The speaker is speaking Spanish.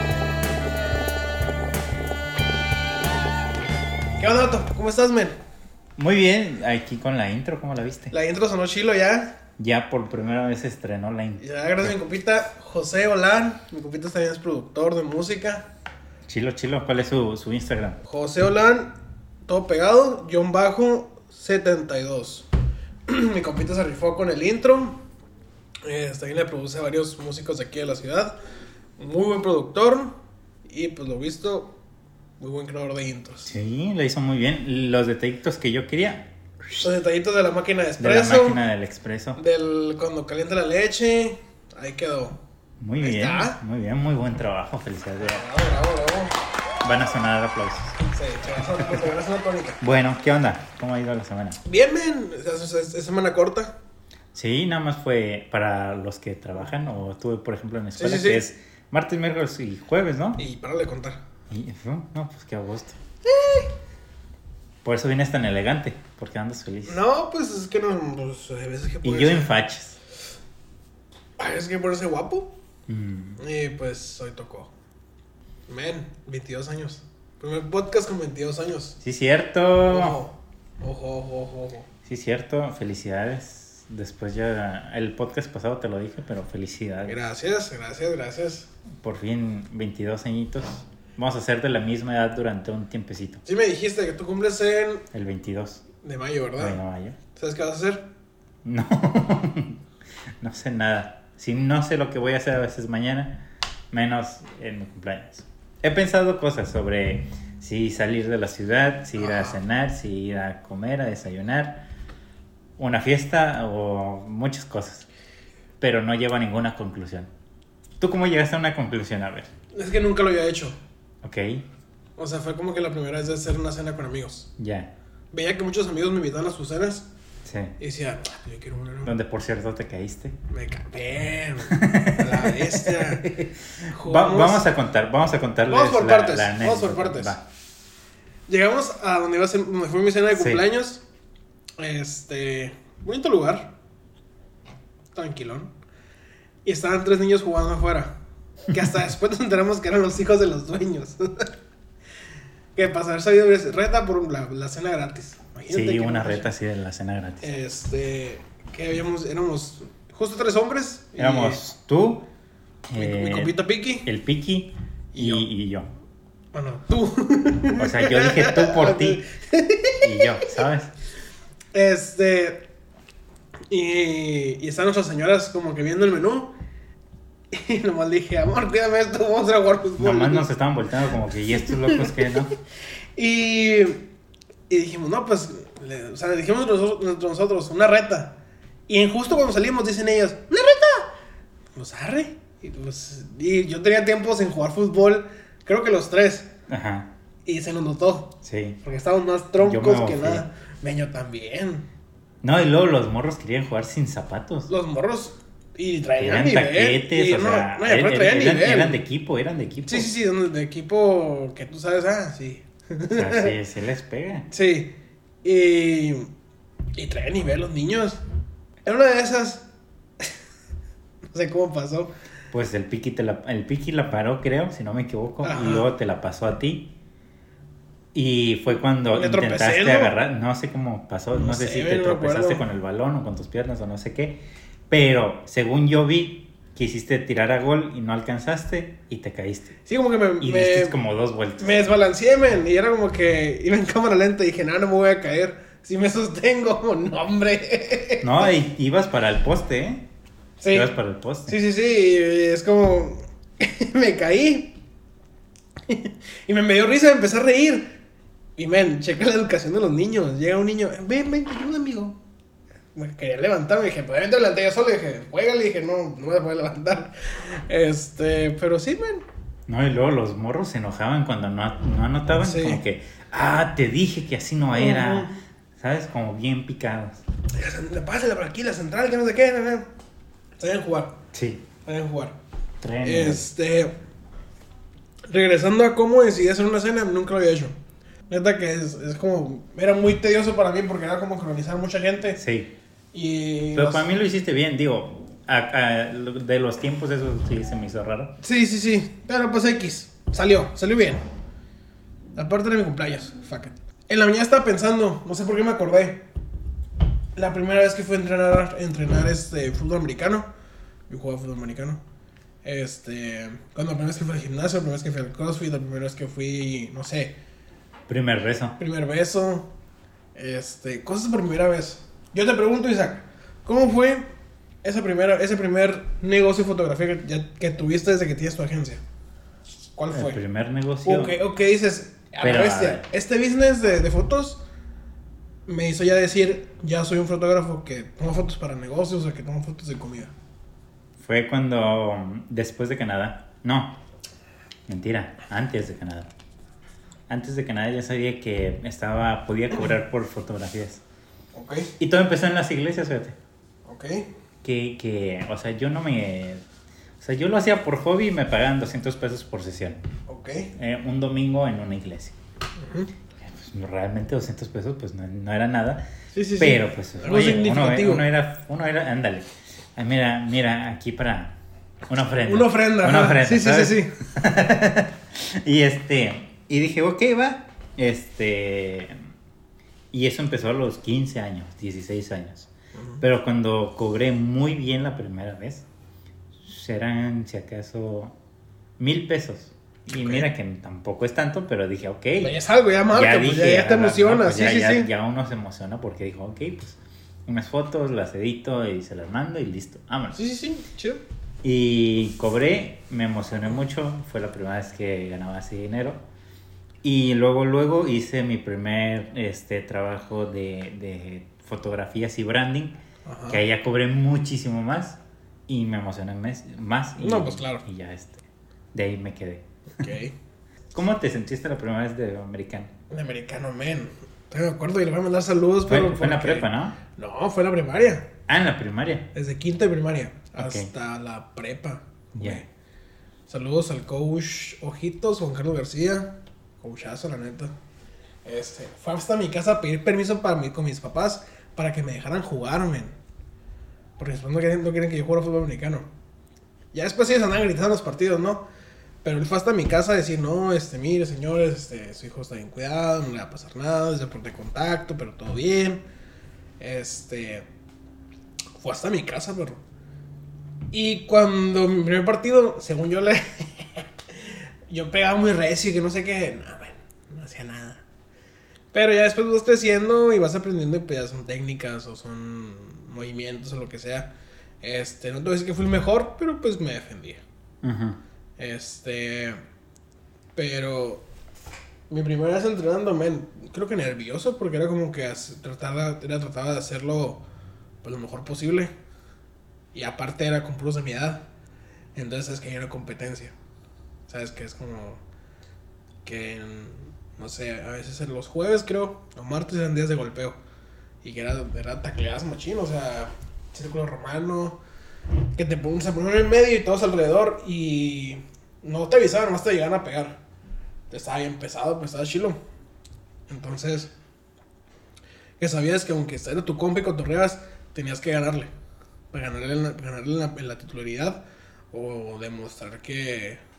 ¿Qué onda, Otto? ¿Cómo estás, men? Muy bien, aquí con la intro, ¿cómo la viste? La intro sonó chilo ya. Ya por primera vez se estrenó la intro. Ya, gracias a mi compita José Olan. Mi compita también es productor de música. Chilo, chilo, ¿cuál es su, su Instagram? José Olan, todo pegado, John Bajo 72. Mi compita se rifó con el intro. Eh, también le produce a varios músicos de aquí de la ciudad. Muy buen productor. Y pues lo visto, muy buen creador de intros. Sí, la hizo muy bien. Los detallitos que yo quería Los detallitos de la máquina de de la espresso. máquina del expreso. Del cuando calienta la leche. Ahí quedó. Muy Ahí bien, está. muy bien, muy buen trabajo, felicidades. Bravo, bravo, bravo. Van a sonar aplausos. Sí, chaval, pues, te ganas una tónica. Bueno, ¿qué onda? ¿Cómo ha ido la semana? Bien, men. Es, es- es- es semana corta. Sí, nada más fue para los que trabajan o estuve, por ejemplo, en la Sí, escuela, sí, sí. que es martes, miércoles y jueves, ¿no? Y para de contar. Y, no, pues que a gusto. Eh. Por eso vienes tan elegante, porque andas feliz. No, pues es que no. Pues, hay veces que y ponerse- yo en faches. hay veces que ponerse guapo. Mm, Y pues hoy tocó. Men, 22 años. Primer podcast con 22 años. Sí, cierto. Ojo, ojo, ojo, ojo. ojo. Sí, cierto. Felicidades. Después ya, el podcast pasado te lo dije, pero felicidades. Gracias, gracias, gracias. Por fin, 22 añitos. Vamos a ser de la misma edad durante un tiempecito. Sí me dijiste que tú cumples en... El 22. De mayo, ¿verdad? Ay, no, vaya. ¿Sabes qué vas a hacer? No. no sé nada. Si no sé lo que voy a hacer a veces mañana, menos en mi cumpleaños. He pensado cosas sobre si salir de la ciudad, si ir a Ajá. cenar, si ir a comer, a desayunar, una fiesta o muchas cosas. Pero no llevo a ninguna conclusión. ¿Tú cómo llegaste a una conclusión? A ver. Es que nunca lo había hecho. Ok, O sea, fue como que la primera vez de hacer una cena con amigos. ya. Veía que muchos amigos me invitaban a sus cenas Sí. y decía, "Ah, yo quiero una. ¿no?". Donde por cierto te caíste. Me capé, a la bestia. Va- Jugamos- vamos a contar, vamos a contarles Vamos por la- partes, la vamos por anécdota. partes. Va. Llegamos a donde, iba a ser- donde fue mi cena de Sí. cumpleaños. Este. Bonito lugar. Tranquilón. Y estaban tres niños jugando afuera. Que hasta después nos enteramos que eran los hijos de los dueños. que para haber sabido es reta por la, la cena gratis. Imagínate Sí, qué una maravilla. reta así de la cena gratis. Este. Que habíamos. Éramos justo tres hombres. y Éramos tú, eh, Mi, eh, mi compita Piki. el Piki Y y, yo. y yo. Bueno, tú. O sea, yo dije tú por ti y yo, ¿sabes? Este. Y, y están nuestras señoras como que viendo el menú. Y nomás le dije, amor, cuídame esto, vamos a jugar fútbol. Nomás nos estaban volteando como que, ¿y estos locos qué, no? Y, y dijimos, no, pues, le- o sea, le dijimos nosotros, entre nosotros, una reta. Y en justo cuando salimos, dicen ellos, ¡una reta! Pues arre. Y, pues, y yo tenía tiempo sin jugar fútbol, creo que los tres. Ajá, Y se nos notó, sí. porque estábamos más troncos que fui. nada. Meño también. No, y luego los morros querían jugar sin zapatos. los morros y traían Eran nivel. taquetes, y o no, sea, no, y aparte er- traían eran, nivel. eran de equipo, eran de equipo. Sí, sí, sí, son de equipo que tú sabes, ah, sí. O sea, sí, sí les pega. Sí. Y, y traían nivel los niños. En una de esas. no sé cómo pasó. Pues el Piki, te la, el Piki la paró, creo, si no me equivoco, Ajá. y luego te la pasó a ti. Y fue cuando Me tropecé, intentaste ¿no? agarrar, no sé cómo pasó, no, No sé, sé, si no te me tropezaste acuerdo. con el balón o con tus piernas o no sé qué, pero según yo vi, quisiste tirar a gol y no alcanzaste y te caíste. Sí, como que me. Y me, diste como dos vueltas. me desbalanceé, men. Y era como que iba en cámara lenta y dije, no, no me voy a caer. Si me sostengo, no, hombre. No, y ibas para el poste, ¿eh? sí. Ibas para el poste. Sí, sí, sí, y es como. me caí. y me, me dio risa, me empecé a reír. Y men, checa la educación de los niños. Llega un niño, ven, ven, que un amigo. Me quería levantar, me dije, pues vente levanté yo solo. Y dije, juega, le dije, no, no me voy a levantar. Este, pero sí, men. No, y luego los morros se enojaban cuando no, no anotaban, Sí. como que, ah, te dije que así no era. Ujú. ¿Sabes? Como bien picados. Pásenla por aquí, la central, que no sé qué, nada. Saben jugar, Sí. saben jugar. Tren. Este. Regresando a cómo decidí hacer una cena, nunca lo había hecho. Neta que es, es como. Era muy tedioso para mí porque era como colonizar mucha gente. Sí. Y Pero los- para mí lo hiciste bien, digo. a- a- lo- de los tiempos, eso sí se me hizo raro. Sí, sí, sí. Pero pues X. Salió, salió bien. Aparte de mi cumpleaños. Fuck it. En la mañana estaba pensando, no sé por qué me acordé. La primera vez que fui a entrenar, entrenar este fútbol americano. Yo jugaba fútbol americano. Este. Cuando la primera vez que fui al gimnasio, la primera vez que fui al CrossFit, la primera vez que fui, no sé, Primer rezo. primer beso. Este. Cosas por primera vez. Yo te pregunto, Isaac, ¿cómo fue esa primera, ese primer negocio de fotografía que, ya- que tuviste desde que tienes tu agencia? ¿Cuál El fue? primer negocio. ¿O qué, o qué dices? A pues, Pero, la a bestia, ver. este business de, de fotos me hizo ya decir, ya soy un fotógrafo que toma fotos para negocios o que toma fotos de comida. Fue cuando. mm, Después de Canadá. No. Mentira. Antes de Canadá. Antes de Canadá ya sabía que estaba. Podía cobrar por fotografías. Ok, Y todo empezó en las iglesias, fíjate. ok. Que, que. O sea, yo no me. O sea, yo lo hacía por hobby y me pagaban 200 pesos por sesión. Ok. eh, un domingo en una iglesia. Ujú. Pues, realmente 200 pesos, pues no, no era nada. Sí, sí, sí. pero pues Algo oye, uno, significativo. uno era uno era ándale Ah, mira mira aquí para una ofrenda Una ofrenda. Una ajá. ofrenda, sí, sí, sí, ¿sabes? sí. y este y dije ok, va este y eso empezó a los 15 años 16 años Ujú. pero cuando cobré muy bien la primera vez serán si acaso mil pesos y Ok. mira que tampoco es tanto pero dije ok Ya es algo, ya marca, pues, ya, ya te ah, no, emocionas. pues sí, ya, sí, ya- sí. ya uno se emociona porque dijo, ok, pues unas fotos, las edito y se las mando y listo, vámonos. Sí, sí, sí, chido. Y cobré, me emocioné mucho, fue la primera vez que ganaba así dinero. Y luego, luego hice mi primer este, trabajo de, de fotografías y branding, Ajá. que ahí ya cobré muchísimo más y me emocioné mes- más. Y, No, pues, claro. Y ya este, de ahí me quedé. Ok. ¿Cómo te sentiste la primera vez de americano? Un americano, men. Estoy de acuerdo y le voy a mandar saludos. Fue, pero fue en la porque- prepa, ¿no? No, fue en la primaria. Ah, en la primaria. Desde quinta de primaria Ok. hasta la prepa. Ya. güey. Saludos al coach Ojitos, Juan Carlos García. Coachazo, la neta. Este, fue hasta mi casa a pedir permiso para mí, con mis papás para que me dejaran jugar, men. Porque después no quieren, no quieren que yo juegue fútbol americano. Ya después ellos andaban gritando en los partidos, ¿no? Pero él fue hasta mi casa a decir, no, este, mire, señores, este, su hijo está bien cuidado, no le va a pasar nada, es deporte de contacto, pero todo bien. Este, fue hasta mi casa, pero... Y cuando mi primer partido, según yo le... yo pegaba muy recio y que no sé qué, no, bueno, no hacía nada. Pero ya después vas creciendo y vas aprendiendo y pues ya son técnicas o son movimientos o lo que sea. Este, no te voy a decir que fui el mejor, pero pues me defendía. Ujú. Este. Pero. Mi primera vez entrenando, men, creo que nervioso porque era como que as- trataba, era, trataba de hacerlo pues, lo mejor posible. Y aparte era con puros de mi edad. Entonces es que era competencia. Sabes que es como que, en- no sé, a veces en los jueves creo, o martes eran días de golpeo. Y que era, era tacleadas machín, o sea, círculo romano, que te ponen, se ponen en el medio y todos alrededor y no te avisaban, nomás te llegaban a pegar. Estaba bien pesado, pues estaba chilo. Entonces, que sabías que aunque era tu compa y cotorreabas, tenías que ganarle. Para ganarle en la, para ganarle en la, en la titularidad o demostrar que,